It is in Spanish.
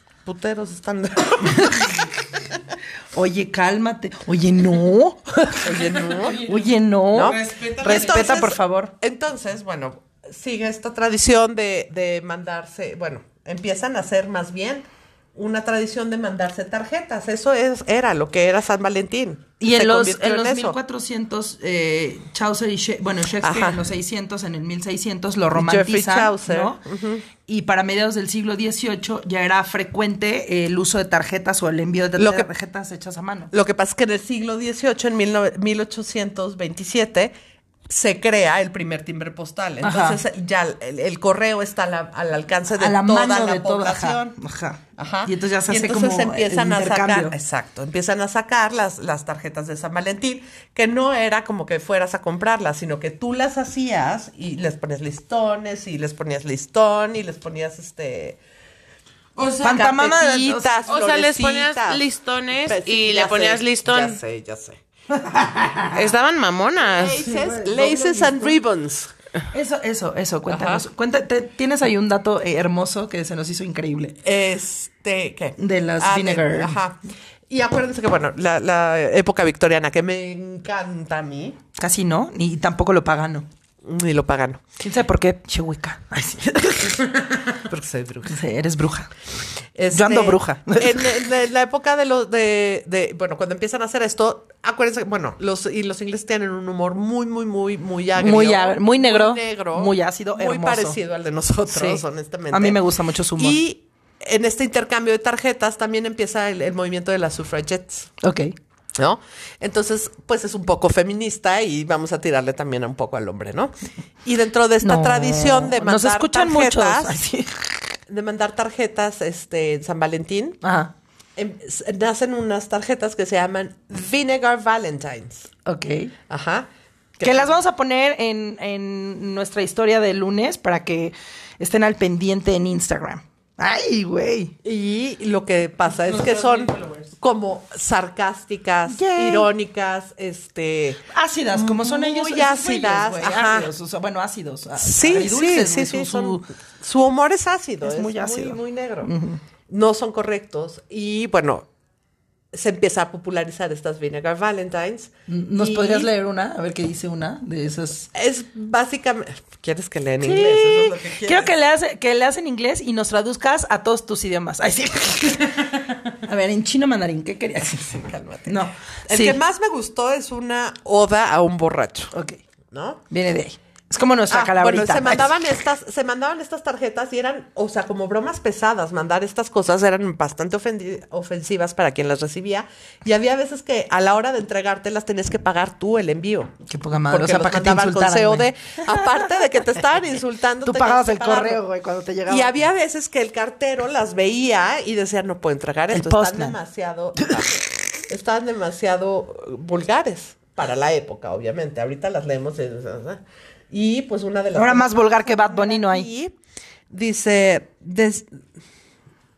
puteros están de... Oye, cálmate. Oye, no. Oye, no. Oye, no. ¿No? Respeta- Respeta, Entonces- por favor. Entonces, bueno, sigue esta tradición de, de mandarse, bueno, empiezan a hacer más bien una tradición de mandarse tarjetas. Eso es, era lo que era San Valentín. Y en los, en los eso. 1400, eh, Chaucer y Shakespeare, bueno, Shakespeare Ajá. en los 600, en el 1600 lo romantizan, Chaucer. ¿no? Y para mediados del siglo XVIII ya era frecuente eh, el uso de tarjetas o el envío de Lo que- tarjetas hechas a mano. Lo que pasa es que en el siglo XVIII, en 19- 1827, se crea el primer timbre postal. Ajá. Entonces ya el, el correo está a la- al alcance de a la toda mano la de toda población. Ajá. Ajá. Y entonces ya se Y hace entonces como empiezan el a sacar, exacto, empiezan a sacar las, las tarjetas de San Valentín, que no era como que fueras a comprarlas, sino que tú las hacías y les ponías listones y les ponías listón y les ponías este O sea, o sea, les ponías listones y le ponías listón. Ya sé, ya sé. Estaban mamonas. Laces, laces and ribbons. Eso, eso, eso, cuéntanos. Cuéntate, tienes ahí un dato eh, hermoso que se nos hizo increíble. Este, ¿qué? De las vinegar. ajá. Y acuérdense que, bueno, la, la época victoriana, que me encanta a mí, Casi no, ni tampoco lo pagano. Ni lo pagano. ¿Quién sabe por qué? Chihuica. Ay, sí. Porque soy bruja. Sí, eres bruja. Este, Yo ando bruja. En, la época de los de, de- bueno, cuando empiezan a hacer esto, acuérdense, que, bueno, los y los ingleses tienen un humor muy, muy, muy, muy agrio, Muy muy negro, muy, negro, muy ácido, muy hermoso. parecido al de nosotros, Sí. honestamente. A mí me gusta mucho su humor. Y en este intercambio de tarjetas también empieza el, el movimiento de las suffragettes. Ok. ¿No? Entonces, pues es un poco feminista y vamos a tirarle también un poco al hombre, ¿no? Y dentro de esta No, tradición de mandar Nos escuchan tarjetas, de mandar tarjetas este en San Valentín, Ajá. em- nacen unas tarjetas que se llaman Vinegar Valentines. Ok. Ajá. Que las vamos a poner en, en nuestra historia de lunes para que estén al pendiente en Instagram. Ay, güey. Y lo que pasa es que son como sarcásticas, Yay. irónicas, este Ácidas, como son Muy ellos. esos ácidas, ajá. agrios, o sea, bueno, ácidos. Sí, agridulces, sí, sí, sí. su- son- su- su humor es ácido. Es Es, muy muy ácido. Muy, negro. No son correctos. Y bueno, se empieza a popularizar estas Vinegar Valentines. ¿Nos podrías leer una? A ver qué dice una de esas. Es básicamente. ¿Quieres que lea en inglés? Eso es lo que quieres. Quiero que leas, que leas en inglés y nos traduzcas a todos tus idiomas. Ay, sí. a ver, en chino mandarín, ¿qué querías? Cálmate. No. El sí. que más me gustó es una oda a un borracho. Ok. ¿No? Viene de ahí. Es como nuestra Ah. Bueno, se mandaban estas, se mandaban estas tarjetas y eran, o sea, como bromas pesadas. Mandar estas cosas eran bastante ofensivas para quien las recibía. Y había veces que a la hora de entregártelas tenías que pagar tú el envío. Qué poca madre. Porque o sea, para que te insultaran. COD. Aparte de que te estaban insultando. Tú pagabas el correo, güey, cuando te llegaba. Y había veces que el cartero las veía y decía, no puedo entregar El esto. Están demasiado, están demasiado vulgares para la época, obviamente. Ahorita las leemos. y- Y pues una de las Ahora más vulgar que Bad Bunny no hay. dice, "This-